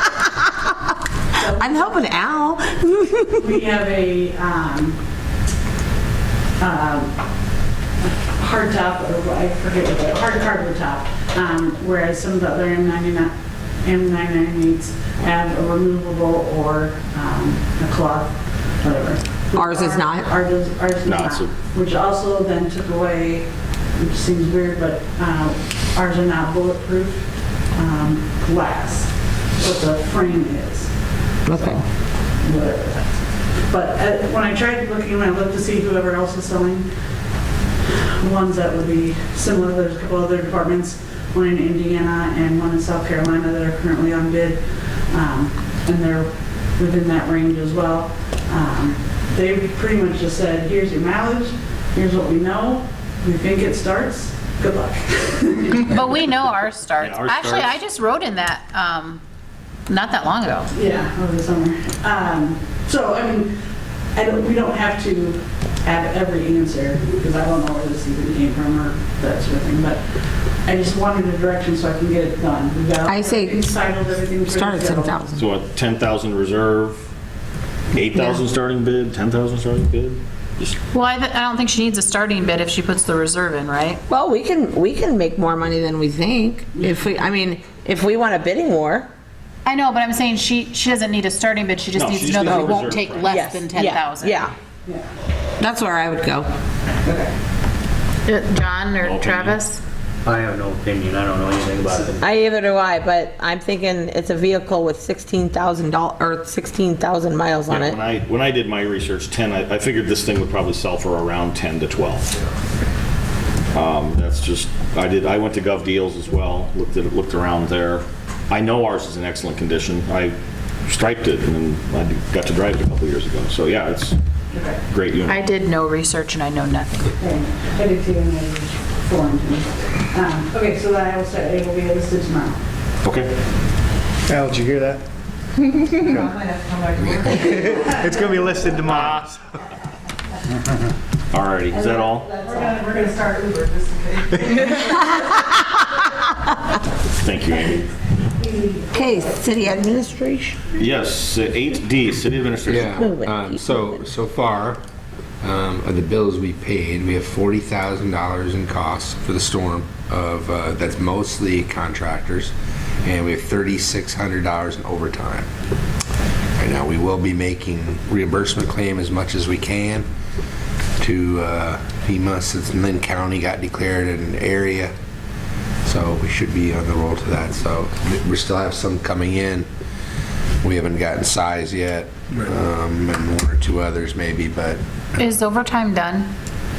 I'm helping Al. We have a um, um, hard top, or I forget what, it- hard cardboard top, um, whereas some of the other M99 M998s have a removable or um, a cloth, whatever. Ours is not? Ours is ours is No, not, it's a- which also then took away, which seems weird, but um, ours are not bulletproof um, glass, what the frame is Okay. whatever that's. But uh, when I tried looking, I looked to see whoever else is selling ones that would be similar, there's a couple other departments, one in Indiana and one in South Carolina that are currently on bid, um, and they're within that range as well. Um, They pretty much just said, here's your mileage, here's what we know, we think it starts, good luck. But we know ours starts. Yeah, ours Actually, starts. I just wrote in that, um, not that long ago. Yeah, over the summer. Um, So, I mean, I don't, we don't have to have every answer, because I don't know where this even came from or that sort of thing, but I just wanted a direction so I can get it done. We've got I say everything Titled everything. ready Start to at go. 10,000. So what, 10,000 reserve, 8,000 starting bid, 10,000 starting bid? Just Well, I, th- I don't think she needs a starting bid if she puts the reserve in, right? Well, we can, we can make more money than we think. If we, I mean, if we want a bidding war. I know, but I'm saying she, she doesn't need a starting bid. She just No, needs she to know just that needs it a won't reserve take price. less yes, than yeah, ten thousand. Yeah. That's where I would go. Uh, John or opinion. Travis? I have no opinion, I don't know anything about it. I either do I, but I'm thinking it's a vehicle with 16,000 dollars or 16,000 miles on Yeah, it. When I, when I did my research, 10, I I figured this thing would probably sell for around 10 to 12. Um, That's just, I did, I went to Gov Deals as well, looked at, looked around there. I know ours is in excellent condition. I striped it and then I got to drive it a couple years ago. So yeah, it's a great I unit. did no research and I know nothing. Okay, Headed to you in a foreign to me. Um, Okay, so then I will say it will be listed tomorrow. Okay. Al, did you hear that? It's gonna be listed tomorrow. All righty, is that all? We're gonna start Uber just in case. Thank you, Amy. Okay, city administration. Yes, 8D, City Administration. Yeah, Move it, um, keep so, so far, um, of the bills we paid, we have forty thousand dollars in costs for the storm of, uh, that's mostly contractors, and we have thirty-six hundred dollars in overtime. Right now, we will be making reimbursement claim as much as we can to, uh, FEMA since Lynn County got declared an area. So we should be on the roll to that, so we still have some coming in. We haven't gotten size yet, um, and one or two others maybe, but, Is overtime done?